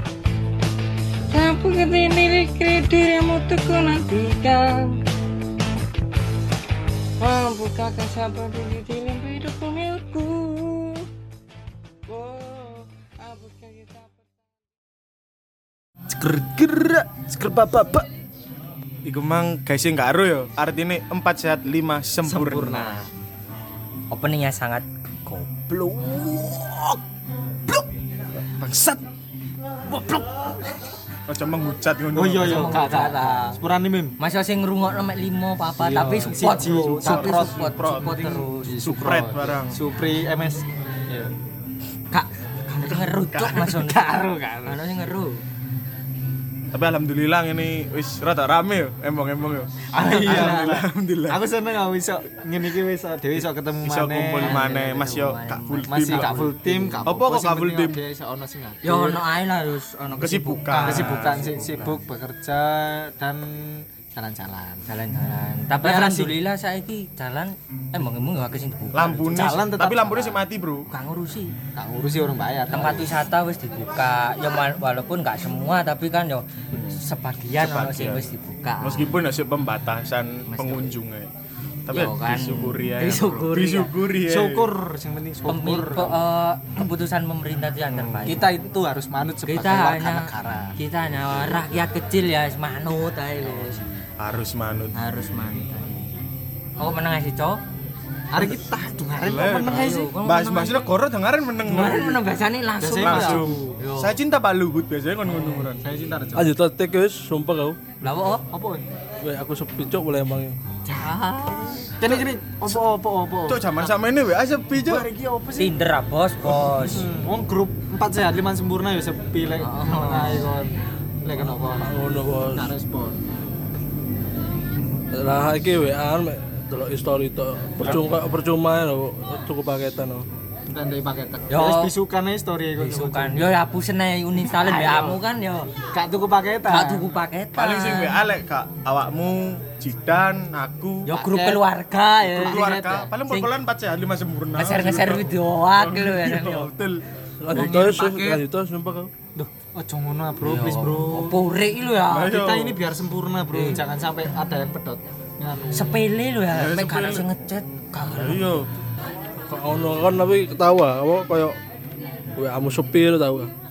Sampu ketini dirimu teku nantikan Mampu kakak sabar di dalam hidupku milikku Oh, abu kita Sker gerak, Iku mang guys gak ero ya. Artine 4 sehat 5 sempurna. Openingnya sangat goblok. Bangsat. Goblok. Aja menghujat ngono. Oh iya iya, kak kak. kata. Sepurane mim. Masih sing ngrungokno mek 5 apa Iya, tapi support bro, support, support, support, support terus. Supret barang. Supri MS. Iya. Kak, kan ngeru cuk Mas Ono. Karo. Kan sing ngeru. Tapi alhamdulillah ini wis rada rame yo, embong-embong yo. Ah, iya. Alhamdulillah, alhamdulillah. Aku seneng aku iso ngene iki wis dhewe iso ketemu Bisa maneh. kumpul maneh, Mas yo gak full Masih tim. gak full tim, gak Apa kok gak full awake Iso ono sing. Ya ono ae lah terus ono Kesibukan. kesibukan si- sibuk bekerja dan jalan-jalan. jalan-jalan. Tapi alhamdulillah saiki jalan emang emang gak kesing dibuka. Lampunya Jalan tetap tapi lampunya sih mati, Bro. gak ngurusi. Gak ngurusi orang bayar. Tempat wisata wis dibuka. Ya wal- walaupun gak semua tapi kan yo sebagian Sebagian. wis dibuka. Meskipun ada pembatasan pengunjung ya. Tapi Yo kan, disyukuri ya. disyukuri ya. Disyukuri ya. syukur sing penting syukur. pe- eh, keputusan pemerintah itu yang terbaik. Kita itu harus manut sebagai kita warga hanya negara. kita hanya rakyat kecil ya manut ae wis. Harus manut. harus manut. Oh menang sih cok Hari kita dengarin kok meneng ae sih. Bahas-bahas negara dengaran meneng. kemarin menang biasanya langsung Biasanya langsung. Yo. Saya cinta Pak Luhut biasanya kan ngono ngono. Saya cinta Rejo. Lanjut tek wis sumpah kau. oh Apa? Weh aku sepi cok boleh emang. Kene kene opo opo opo. Cok zaman sama ini WA sepi cok. Hari iki opo sih? Tinder ah bos bos Hmm, Wong grup 4 sehat 5 sempurna ya sepi lek meneng ae kon. Lek kenapa? Ngono bos. Nggak respon. Lah iki WA delok story to. Percuma percuma lho tuku paketan lho. Tandai paket. Yo. Wis bisukan ae story iku. isukan yo ya hapusin ae uninstall WA-mu kan yo Gak tuku paketan. gak tuku paket Paling sing WA lek kak awakmu, Jidan, aku, yo grup keluarga ya grup keluarga. Paling 4 sehat 5 sempurna. ngeser-ngeser video aku lho ya Betul. Lanjut paket. lanjut to sumpah kau. Ojo ngono bro, please bro. opo rek lho ya Ayo. Kita ini biar sempurna, bro. Jangan sampai ada yang pedot. Sepele lho ya Ya, mek gak sing ngechat gak Iya. Kok ono kan tapi ketawa apa koyo WA mu sepi lho tau.